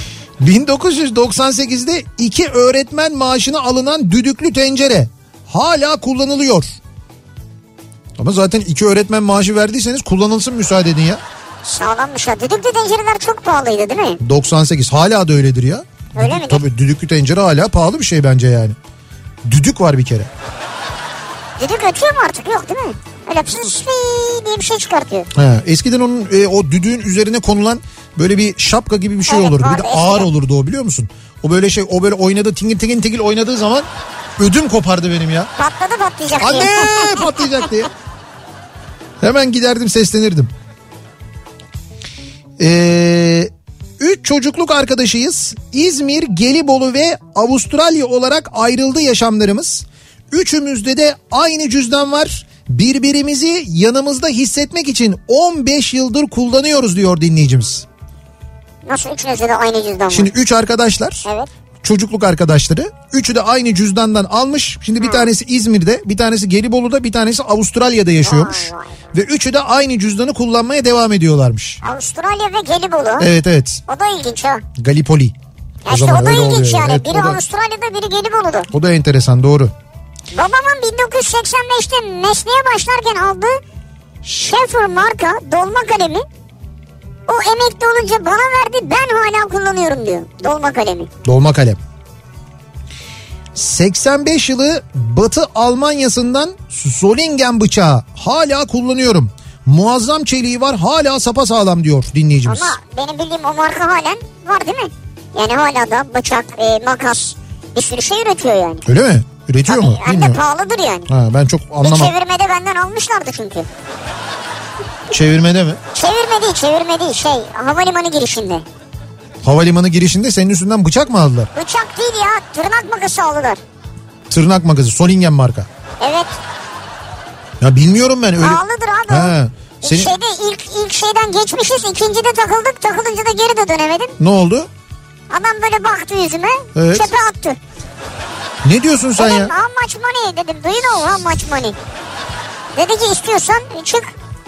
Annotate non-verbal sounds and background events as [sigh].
1998'de iki öğretmen maaşına alınan düdüklü tencere hala kullanılıyor. Ama zaten iki öğretmen maaşı verdiyseniz kullanılsın müsaade edin ya. Sağlammış ha. Düdüklü tencereler çok pahalıydı değil mi? 98 hala da öyledir ya. Öyle Düdük- mi? Tabii düdüklü tencere hala pahalı bir şey bence yani. Düdük var bir kere. Düdük ötüyor mu artık? Yok değil mi? Öyle pıs pıs diye bir şey çıkartıyor. Ha, eskiden onun e, o düdüğün üzerine konulan böyle bir şapka gibi bir şey Evet, olurdu. Bir vardı de ağır eskiden. olurdu o biliyor musun? O böyle şey o böyle oynadı tingin tingin tingil oynadığı zaman ödüm kopardı benim ya. Patladı patlayacak diye. [laughs] Anne patlayacak diye. Hemen giderdim seslenirdim. Ee, üç çocukluk arkadaşıyız. İzmir, Gelibolu ve Avustralya olarak ayrıldı yaşamlarımız. Üçümüzde de aynı cüzdan var. Birbirimizi yanımızda hissetmek için 15 yıldır kullanıyoruz diyor dinleyicimiz. Nasıl üçünüzde de aynı cüzdan var? Şimdi üç arkadaşlar Evet. çocukluk arkadaşları. Üçü de aynı cüzdandan almış. Şimdi bir tanesi İzmir'de, bir tanesi Gelibolu'da, bir tanesi Avustralya'da yaşıyormuş. Vay vay. Ve üçü de aynı cüzdanı kullanmaya devam ediyorlarmış. Avustralya ve Gelibolu. Evet evet. O da ilginç ha. Galipoli. Ya O işte zaman o da öyle ilginç oluyor. yani. Evet, biri o da- Avustralya'da biri Gelibolu'da. O da enteresan doğru. Babamın 1985'te mesleğe başlarken aldığı Schaefer marka dolma kalemi o emekli olunca bana verdi ben hala kullanıyorum diyor dolma kalemi. Dolma kalem. 85 yılı Batı Almanya'sından Solingen bıçağı hala kullanıyorum. Muazzam çeliği var hala sapasağlam diyor dinleyicimiz. Ama benim bildiğim o marka halen var değil mi? Yani hala da bıçak, e, makas bir sürü şey üretiyor yani. Öyle mi? Üretiyor mu? Hem de Bilmiyorum. pahalıdır yani. Ha, ben çok Bir anlamam. çevirmede benden almışlardı çünkü. Çevirmede mi? Çevirmedi, çevirmedi şey havalimanı girişinde. Havalimanı girişinde senin üstünden bıçak mı aldılar? Bıçak değil ya tırnak makası aldılar. Tırnak makası Solingen marka. Evet Ya bilmiyorum ben öyle. pahalıdır abi. E, şey- He. İlk Senin... Şeyde ilk, ilk şeyden geçmişiz ikincide takıldık takılınca da geri de dönemedim. Ne oldu? Adam böyle baktı yüzüme Evet. çöpe attı. Ne diyorsun sen Dedim ya? how much money dedim do you know how much money. Dedi ki istiyorsan çık